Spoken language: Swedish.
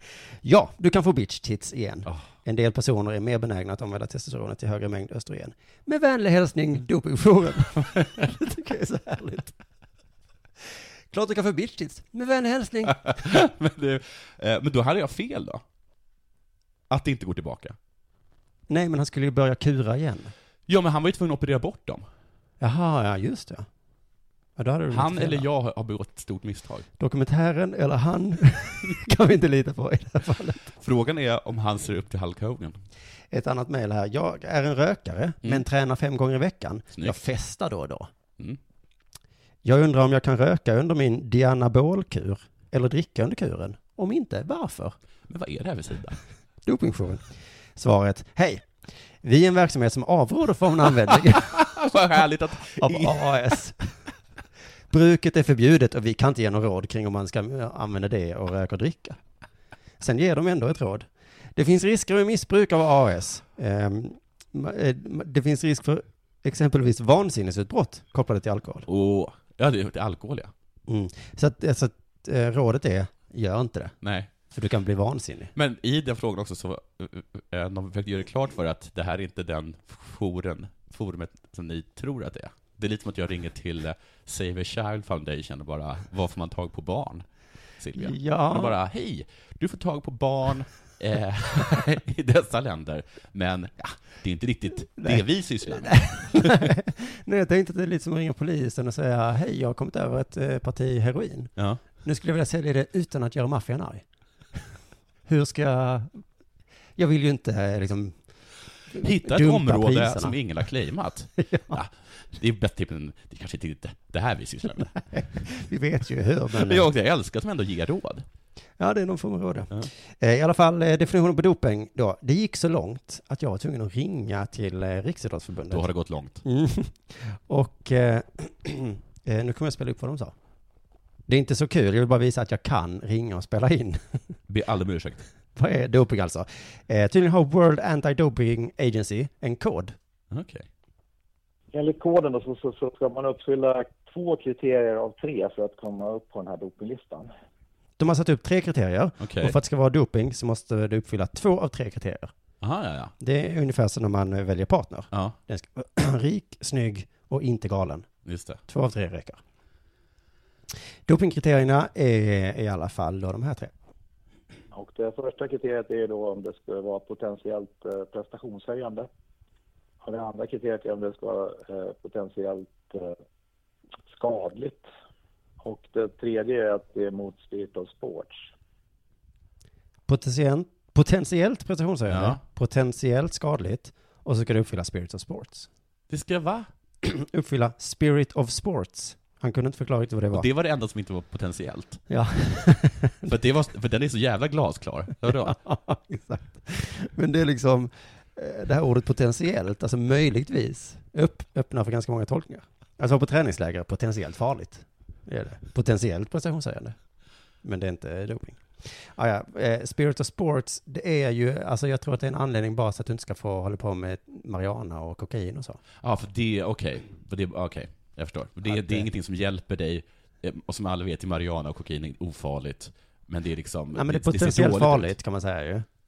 Ja, du kan få bitch tits igen. En del personer är mer benägna att använda testosteronet till högre mängd östrogen. Med vänlig hälsning, Dopingjouren. det tycker jag är så härligt. Klart du kan få bitch tits. Med vänlig hälsning. men, det, eh, men då hade jag fel då? Att det inte går tillbaka? Nej, men han skulle ju börja kura igen. Ja, men han var ju tvungen att operera bort dem. Jaha, ja just det. Ja, då hade du Han lite fel eller där. jag har har begått ett stort misstag. Dokumentären eller han kan vi inte lita på i det här fallet. Frågan är om han ser upp till Hulk Hogan. Ett annat mejl här. Jag är en rökare, men tränar fem gånger i veckan. Jag festar då och då. Mm. Jag undrar om jag kan röka under min dianabolkur eller dricka under kuren. Om inte, varför? Men vad är det här för sida? Dopingjouren. Svaret, hej. Vi är en verksamhet som avråder från användning Alltså, vad härligt att... av AAS. Bruket är förbjudet och vi kan inte ge någon råd kring om man ska eh, använda det och röka och dricka. Sen ger de ändå ett råd. Det finns risker med missbruk av AS. Ehm, ma- eh, ma- Det finns risk för exempelvis vansinnesutbrott kopplade till alkohol. Åh, ja det är till alkohol ja. Mm. Så, att, eh, så att eh, rådet är, gör inte det. Nej. För du kan bli vansinnig. Men i den frågan också så, eh, eh, de försökte göra det klart för att det här är inte den jouren, forumet som ni tror att det är. Det är lite som att jag ringer till eh, Save a Child Foundation och bara, var får man tag på barn? Silvia. Ja. Och bara, hej, du får tag på barn eh, i dessa länder, men ja, det är inte riktigt Nej. det vi sysslar med. Nej, jag tänkte att det är lite som att ringa polisen och säga, hej, jag har kommit över ett eh, parti heroin. Ja. Nu skulle jag vilja sälja det utan att göra maffian arg. Hur ska jag... Jag vill ju inte eh, liksom... Hitta ett dumpa område priserna. som ingen har claimat. ja, det är bättre typ än, det kanske inte är det- det här vi sysslar med. Vi vet ju hur, men... Men jag, jag älskar att de ändå ger råd. Ja, det är någon form av råd. ja. Eh, I alla fall, eh, definitionen på doping då. Det gick så långt att jag var tvungen att ringa till eh, Riksidrottsförbundet. Då har det gått långt. Mm. Och eh, eh, nu kommer jag spela upp vad de sa. Det är inte så kul, jag vill bara visa att jag kan ringa och spela in. Be aldrig om ursäkt. Vad är doping alltså? Eh, tydligen har World Anti-Doping Agency en kod. Okej. Enligt koden då så, så, så ska man uppfylla två kriterier av tre för att komma upp på den här dopinglistan. De har satt upp tre kriterier. Okej. Och för att det ska vara doping så måste du uppfylla två av tre kriterier. Aha, ja, ja. Det är ungefär som när man eh, väljer partner. Ja. Den ska vara rik, snygg och inte galen. Just det. Två av tre räcker. Dopingkriterierna är i alla fall då de här tre. Och det första kriteriet är då om det ska vara potentiellt eh, prestationshöjande. Och det andra kriteriet är om det ska vara eh, potentiellt eh, skadligt. Och det tredje är att det är motstyrt av sports. Potentiellt, potentiellt prestationshöjande, Ja. potentiellt skadligt Och så ska det uppfylla Spirit of Sports. Det ska va? uppfylla Spirit of Sports. Han kunde inte förklara riktigt vad det var. Och det var det enda som inte var potentiellt. Ja. för, det var, för den är så jävla glasklar. Hörde ja, exakt. Men det är liksom, eh, det här ordet potentiellt, alltså möjligtvis, upp, öppnar för ganska många tolkningar. Alltså på träningsläger, potentiellt farligt. Det är det. Potentiellt prestationshöjande. Men det är inte doping. Ah, ja. eh, Spirit of Sports, det är ju, alltså jag tror att det är en anledning bara så att du inte ska få hålla på med marijuana och kokain och så. Ja, för det, okej. För det, okej. Jag förstår. För Det, Att, det är eh, ingenting som hjälper dig, eh, och som alla vet, i marijuana och kokain är ofarligt. Men det är liksom... Nej men det är ser dåligt potentiellt ut. farligt kan man säga ju.